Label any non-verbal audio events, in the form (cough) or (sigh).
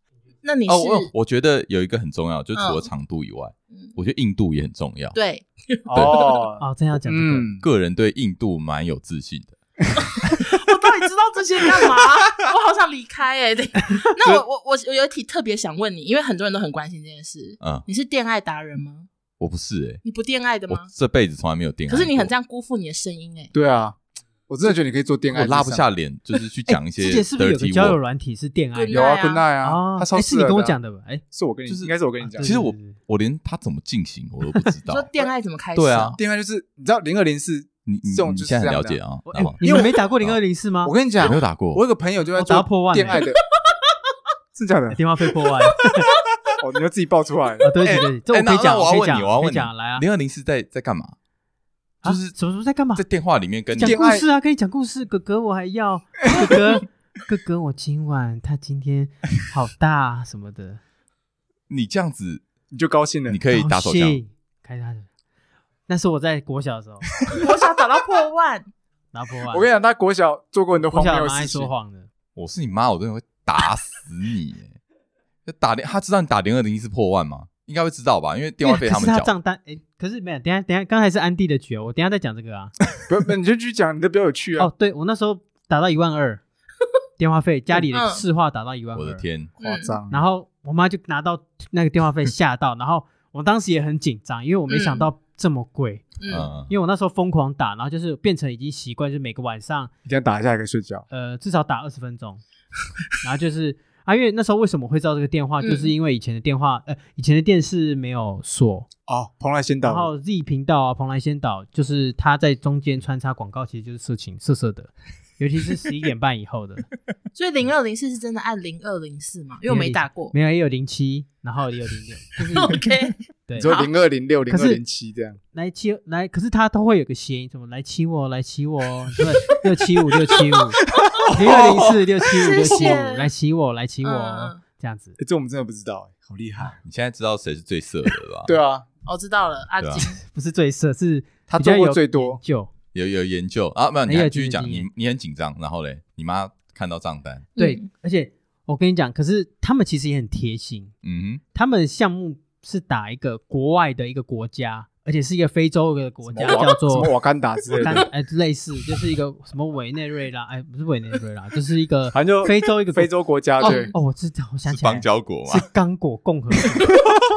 那你哦，我是我觉得有一个很重要，就除了嗯长度以外，嗯我觉得硬度也很重要。对，哦，哦，真要讲这个，嗯，个人对硬度蛮有自信的， (laughs) 我到底知道这些干嘛？我好想离开哎、对那我我我我有一题特别想问你，因为很多人都很关心这件事。嗯，你是恋爱达人吗？我不是哎、你不恋爱的我吗？这辈子从来没有电爱可过，是你很这样辜负你的声音哎、对啊，我真的觉得你可以做电爱，哎我拉不下。脸， (laughs) 就是去讲一些之前是不是有个 dirty 交友 word 软体是恋爱对有啊，啊滚蛋啊！啊？他超哎是适你合跟我啊讲，的吧？哎，是我跟你，就是应该是我跟你讲啊。其实我对对对我连他怎么进行我都不知你道说。恋爱怎么开始？对啊，，恋爱就是你知道零二零四你你这种你就是现在很这了样解的啊？我然后哎你们 (laughs) 没打过零二零四吗？我跟你我讲没有，打过，我有个朋友就在我打哦破做万恋了爱的， (laughs) 是假的哎？电话费破万哦，你就自己爆出来啊 (laughs) 了。！对不起，对不起，这哎我可以那讲，那我要可以问讲，你，我要可问以你讲，来啊！零二零是在在干嘛？啊就是什么时候在干嘛在？电话里面跟你讲电故爱事啊，跟你讲故事，哥哥我还要哥 (laughs) 哥哥哥，我今晚他今天好大啊什么的，你这样子，你就高兴了哦你，可以打手高枪。兴开他的，那是我在国小的时候，我想找到破万，嗯拿破 (laughs) 万。我跟你讲，他国小做过很多国荒小谬的蛮爱事情说，谎的，我是你妈，我真的会打死你耶！就打电，他知道你打零二零一是破万吗？应该会知道吧，因为电话费可是们他缴。账单，哎，可是没有，等一下等一下，刚才是安迪的局哦，我等一下再讲这个啊。不不，你就去讲，你的比较有趣啊哦，。对我那时候打到一万二，电话费家里的嗯市话打到一万二，我的天，嗯夸张，然后我妈就拿到那个电话费吓到，然后我当时也很紧张，因为我没想到这么贵，嗯，嗯，因为我那时候疯狂打，然后就是变成已经习惯，就是每个晚上一定要打一下，可以睡觉。呃至少打二十分钟，然后就是啊，因为那时候为什么会知道这个电话，嗯就是因为以前的电话呃以前的电视没有锁，哦，蓬莱仙然岛，后 Z 频道啊蓬莱仙岛就是它在中间穿插广告，其实就是色情色色的，尤其是十一点半以后的，所以零二零四是真的按零二零四嘛？因为我没打过。 (laughs) 没有也有零七，然后也有零六，就是 (laughs) OK，对你说好零二零六、零可二是零七这样，来七来，可是他都会有个谐音，什么来七我，来七我，对，六七五六七五， (laughs) 零二零四六七五六 (laughs) 谢七谢五，来七我，来七我嗯，这样子。诶这我们真的不知道，诶好厉害。你现在知道谁是最色的了吧？对啊，我哦知道了，阿金对啊不是最色，是他比较做过有最多，就有有研究啊，没有，你没有还继续讲，就是你你很紧张，然后嘞，你妈看到账单，对嗯，而且我跟你讲，可是他们其实也很贴心，嗯他们项目是打一个国外的一个国家，而且是一个非洲的国家，什么瓦叫什做么瓦干达之类但的，哎，类似就是一个什么委内瑞拉，哎，不是委内瑞拉，就是一个反正就非洲一个国非洲国家哦对。哦，我知道，我想哼，是起来邦了，交国啊是嘛？刚果共和国。